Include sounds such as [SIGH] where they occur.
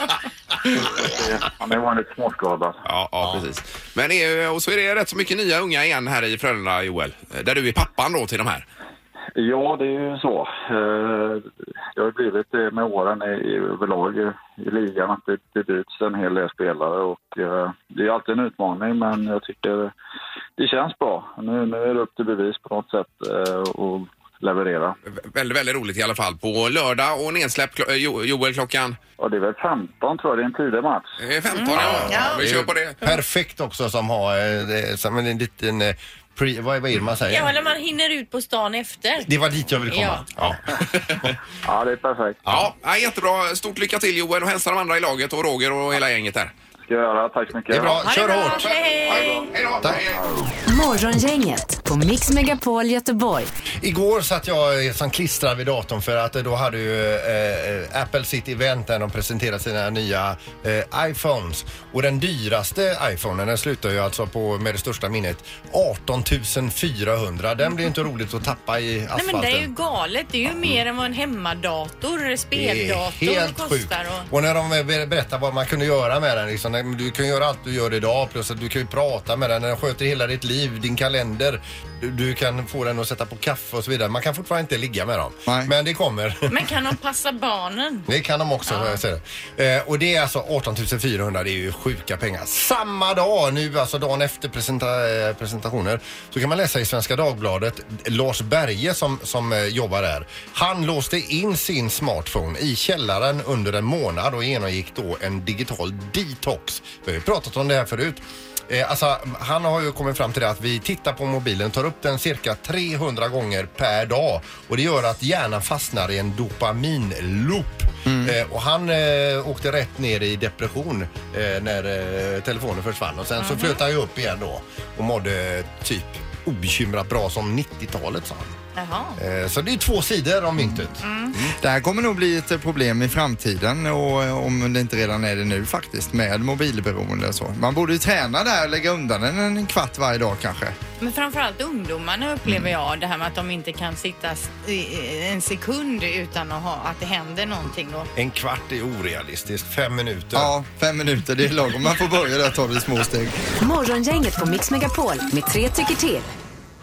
du. Eh, Han är vanligt småskadad. Ja, ja, precis. Men det är, ju- och så är det rätt så mycket nya unga igen här i Frölunda, Joel. Där du är pappan då till de här. Ja, det är ju så. Eh, Det har ju blivit det med åren i, i överlag i, i ligan att det, det byts en hel del spelare och eh, det är alltid en utmaning men jag tycker det känns bra. Nu, nu är det upp till bevis på något sätt eh, och leverera. Vä- Väldigt, väldigt roligt i alla fall. På lördag och nedsläpp, klo- eh, Jo- Joel, klockan Och det är väl 15 tror jag, det är en tidig match. eh, 15. Ja. Vi kör på det. Perfekt också som har eh, det- som en liten... eh, Pre, vad, vad är det man säger? Ja, eller man hinner ut på stan efter. Det var dit jag ville komma. Ja. Ja, det är perfekt. Ja, ja, jättebra. Stort lycka till Joel och hälsa de andra i laget och Roger och hela gänget där. Ska jag göra. Tack så mycket. Det är bra. Ha det Kör bra, hårt. hej, hej. Hej då! Tack. Hej. Morgongänget på Mix Megapol Göteborg. Igår satt jag som klistrad vid datorn för att då hade ju eh, Apple sitt event där de presenterade sina nya eh, iPhones. Och den dyraste iPhonen den slutar ju alltså på, med det största minnet, 18 400. Den blir ju inte roligt att tappa i Nej asfalten. men det är ju galet. Det är ju mer än vad en hemmadator, Det är speldator helt sjukt. kostar. Och... Och när de ber- berättar vad man kunde göra med den. Liksom, nej, men du kan göra allt du gör idag plus att du kan ju prata med den. Den sköter hela ditt liv, din kalender. Du, du kan få den att sätta på kaffe och så vidare. Man kan fortfarande inte ligga med dem. Nej. Men det kommer. [LAUGHS] Men kan de passa barnen? Det kan de också. jag säger det. Eh, och det är alltså 18 400, det är ju sjuka pengar. Samma dag, nu alltså dagen efter presenta, eh, presentationer, så kan man läsa i Svenska Dagbladet, Lars Berge som, som eh, jobbar där, han låste in sin smartphone i källaren under en månad och genomgick då en digital detox. Vi har ju pratat om det här förut. Eh, alltså, han har ju kommit fram till det att vi tittar på mobilen, tar upp den cirka 300 gånger per dag och det gör att hjärnan fastnar i en dopaminloop. Eh, och han eh, åkte rätt ner i depression eh, när eh, telefonen försvann och sen så flöt han ju upp igen då och mådde eh, typ obekymrat bra som 90-talet sa han. Jaha. Eh, så det är två sidor av myntet. Det här kommer nog bli ett problem i framtiden och eh, om det inte redan är det nu faktiskt med mobilberoende och så. Man borde ju träna där och lägga undan den en kvart varje dag kanske. Men framförallt ungdomarna upplever jag det här med att de inte kan sitta s- i- en sekund utan att, ha, att det händer någonting då. En kvart är orealistiskt, fem minuter. Ja, fem minuter det är lagom. Man får börja där och ta det i små steg. Morgongänget på Mix Megapol med tre tycker till.